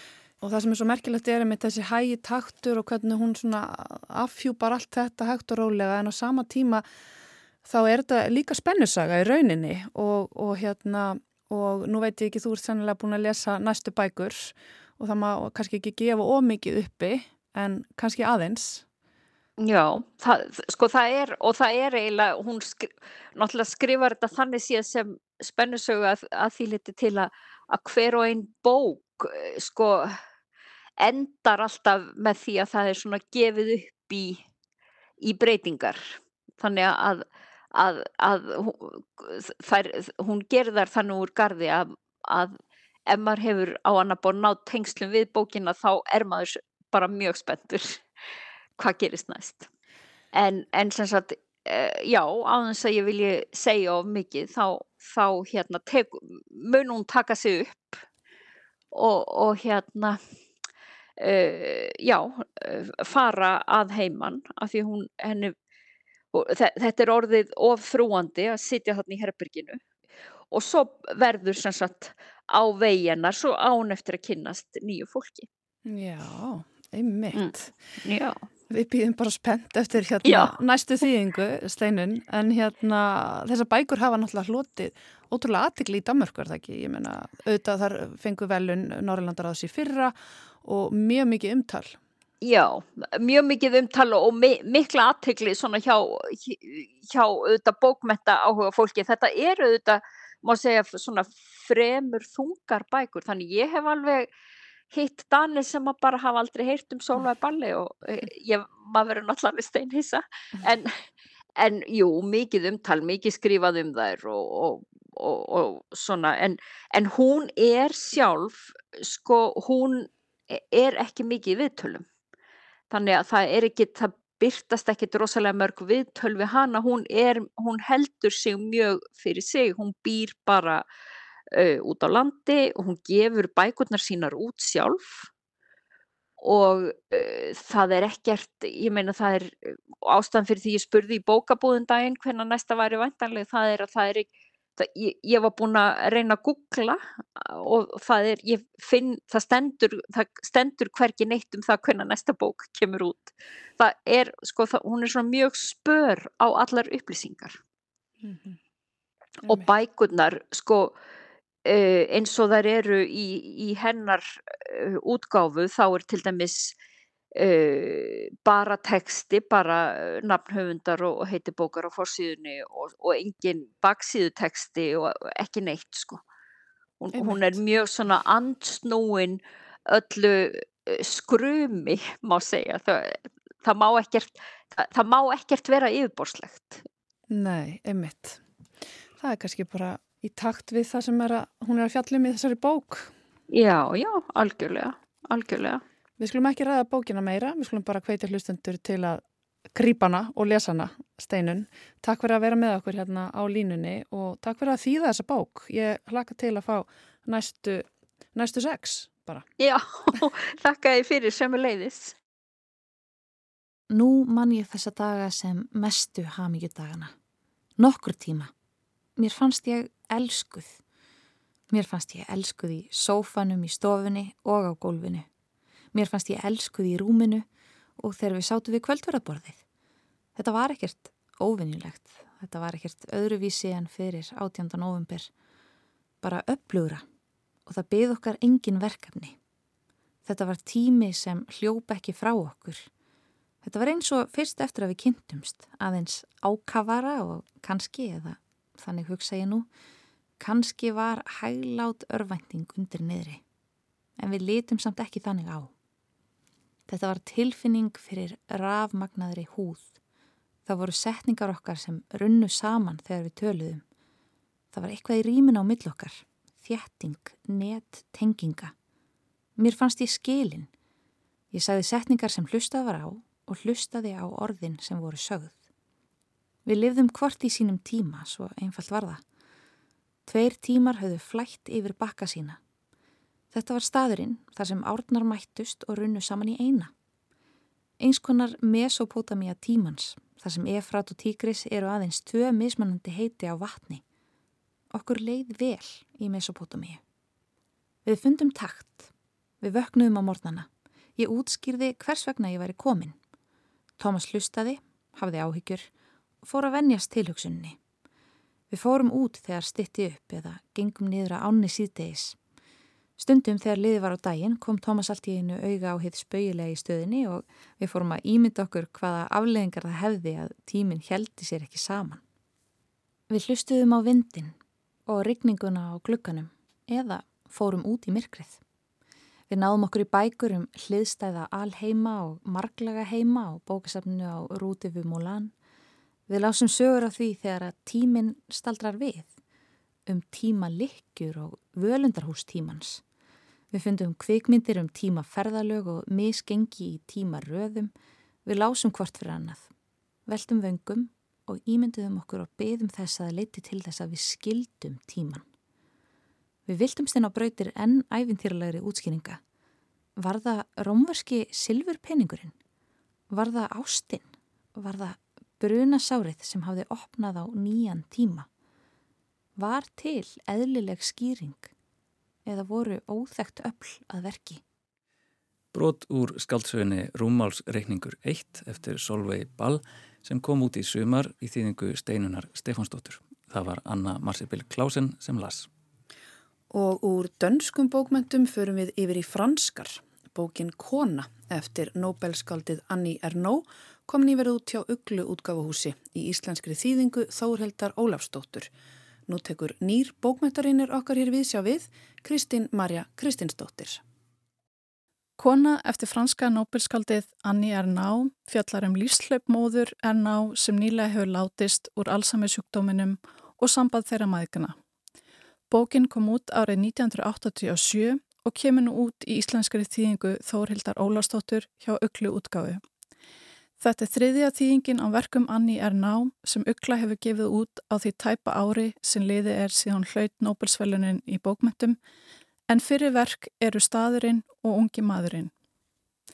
Og það sem er svo merkilegt er með þessi hægi taktur og hvernig hún svona afhjúpar allt þetta hægt og rólega en á sama tíma þá er þetta líka spennusaga í rauninni og, og hérna og nú veit ég ekki, þú ert sennilega búin að lesa næstu bækur og það má kannski ekki gefa ómikið uppi en kannski aðeins. Já, það, sko það er, og það er eiginlega, hún skri, náttúrulega skrifar þetta þannig síðan sem spennusögu að, að því liti til að, að hver og einn bók, eh, sko, endar alltaf með því að það er svona gefið upp í, í breytingar. Þannig að, að, að þær, hún gerir þar þannig úr gardi að, að ef maður hefur á annar bór nátt tengslum við bókina þá er maður bara mjög spenntur hvað gerist næst. En, en sem sagt, uh, já, áðans að ég vilji segja of mikið, þá, þá hérna, mun hún taka sig upp og, og hérna, já, uh, fara að heiman af því hún, henni, þetta er orðið of þrúandi að sitja þarna í herberginu og svo verður sem sagt á veginnar, svo án eftir að kynnast nýju fólki. Já, einmitt. Já. Við býðum bara spennt eftir hérna næstu þýðingu, Steinun, en hérna þessar bækur hafa náttúrulega hlotið ótrúlega aðtikli í Danmörku, er það ekki? Ég meina, auðvitað þar fengu velun Norrlandaráðs í fyrra og mjög mikið umtal. Já, mjög mikið umtala og mi mikla aðtegli svona hjá, hjá auðvitað bókmenta áhuga fólki. Þetta eru auðvitað, má segja, svona fremur þungar bækur. Þannig ég hef alveg hitt Dani sem að bara hafa aldrei heyrt um Sólvæði Balli og eh, ég, maður verður náttúrulega steinhissa. En, en jú, mikið umtal, mikið skrifað um þær og, og, og, og svona. En, en hún er sjálf, sko, hún er ekki mikið í viðtölum. Þannig að það er ekki, það byrtast ekki rosalega mörg viðtöl við hana, hún, er, hún heldur sig mjög fyrir sig, hún býr bara uh, út á landi og hún gefur bækurnar sínar út sjálf. Og uh, það er ekkert, ég meina það er ástæðan fyrir því ég spurði í bókabúðun daginn hvernig næsta væri vantanlega, það er að það er ekki það, ég, ég var búin að reyna að googla og það er, ég finn, það stendur, það stendur hverki neitt um það hvernig næsta bók kemur út. Það er, sko, það, hún er svona mjög spör á allar upplýsingar. Mm -hmm. Og bækurnar, sko, uh, eins og þær eru í, í hennar uh, útgáfu, þá er til dæmis Uh, bara texti, bara uh, nafnhöfundar og, og heiti bókar á fórsíðunni og, og engin baksíðu texti og ekki neitt sko. Hún, hún er mjög svona andsnúin öllu uh, skrumi má segja. Það, það, má ekkert, það, það má ekkert vera yfirborslegt. Nei, einmitt. Það er kannski bara í takt við það sem er að, hún er að fjallum í þessari bók. Já, já, algjörlega, algjörlega. Við skulum ekki ræða bókina meira, við skulum bara hveitja hlustendur til að grípana og lesana steinun. Takk fyrir að vera með okkur hérna á línunni og takk fyrir að þýða þessa bók. Ég hlaka til að fá næstu, næstu sex bara. Já, þakka þið fyrir sem er leiðis. Nú mann ég þessa daga sem mestu hafmyggjudagana. Nokkur tíma. Mér fannst ég elskuð. Mér fannst ég elskuð í sófanum í stofunni og á gólfinu. Mér fannst ég elskuð í rúminu og þegar við sátum við kvöldverðarborðið. Þetta var ekkert óvinnilegt. Þetta var ekkert öðruvísi en fyrir 18. november. Bara upplugra og það byggð okkar engin verkefni. Þetta var tími sem hljópa ekki frá okkur. Þetta var eins og fyrst eftir að við kynntumst, aðeins ákavara og kannski, eða þannig hugsa ég nú, kannski var hæglát örvænting undir niðri. En við litum samt ekki þannig á. Þetta var tilfinning fyrir rafmagnaðri húð. Það voru setningar okkar sem runnu saman þegar við töluðum. Það var eitthvað í rýmin á millokkar. Þjætting, net, tenginga. Mér fannst ég skilin. Ég sagði setningar sem hlustað var á og hlustaði á orðin sem voru sögð. Við lifðum hvort í sínum tíma, svo einfalt var það. Tveir tímar höfðu flætt yfir bakka sína Þetta var staðurinn þar sem árnar mættust og runnu saman í eina. Einskonar Mesopotamia tímans, þar sem Efrat og Tigris eru aðeins tvö mismannandi heiti á vatni. Okkur leið vel í Mesopotamíu. Við fundum takt. Við vöknuðum á mornana. Ég útskýrði hvers vegna ég væri komin. Tómas hlustaði, hafði áhyggjur fór að vennjast tilhugsunni. Við fórum út þegar stitti upp eða gengum niður að ánni síðdegis. Stundum þegar liði var á daginn kom Tómas allt í einu auga á hitt spauilega í stöðinni og við fórum að ímynda okkur hvaða afleðingar það hefði að tíminn heldi sér ekki saman. Við hlustuðum á vindin og rigninguna á glugganum eða fórum út í myrkrið. Við náðum okkur í bækur um hliðstæða alheima og marglaga heima og bókasafnu á rúti við Múlan. Við lásum sögur á því þegar að tíminn staldrar við um tíma likjur og völundarhústímans Við fundum kvikmyndir um tíma ferðalög og misgengi í tíma röðum. Við lásum hvort fyrir annað. Veltum vöngum og ímynduðum okkur og beðum þess að leiti til þess að við skildum tíman. Við viltumst inn á brautir enn æfintýralegri útskýringa. Var það rómverski silfurpenningurinn? Var það ástinn? Var það brunasárið sem hafði opnað á nýjan tíma? Var til eðlileg skýring eða voru óþægt öll að verki. Brot úr skaldsöginni Rúmálsreikningur 1 eftir Solveig Ball sem kom út í sumar í þýðingu steinunar Stefánsdóttur. Það var Anna Marsibil Klausen sem las. Og úr dönskum bókmentum förum við yfir í franskar. Bókin Kona eftir Nobelskaldið Annie Ernaux kom nýverð út hjá Uglu útgáfuhúsi í íslenskri þýðingu Þórheldar Ólafsdóttur. Nú tekur nýr bókmættarinnir okkar hér við sjá við, Kristín Marja Kristinsdóttir. Kona eftir franska nóbelskaldið Annie Ernaux fjallar um lífslaupmóður Ernaux sem nýlega hefur látist úr Alzheimer sjúkdóminum og samband þeirra maðguna. Bókin kom út árið 1987 og kemur nú út í íslenskari þýðingu Þórhildar Ólastóttur hjá Uglu útgáfu. Þetta er þriðja þýðingin á verkum Anni Erná sem Ugla hefur gefið út á því tæpa ári sem liði er síðan hlaut Nobelsfælunin í bókmyndum en fyrir verk eru staðurinn og ungi maðurinn.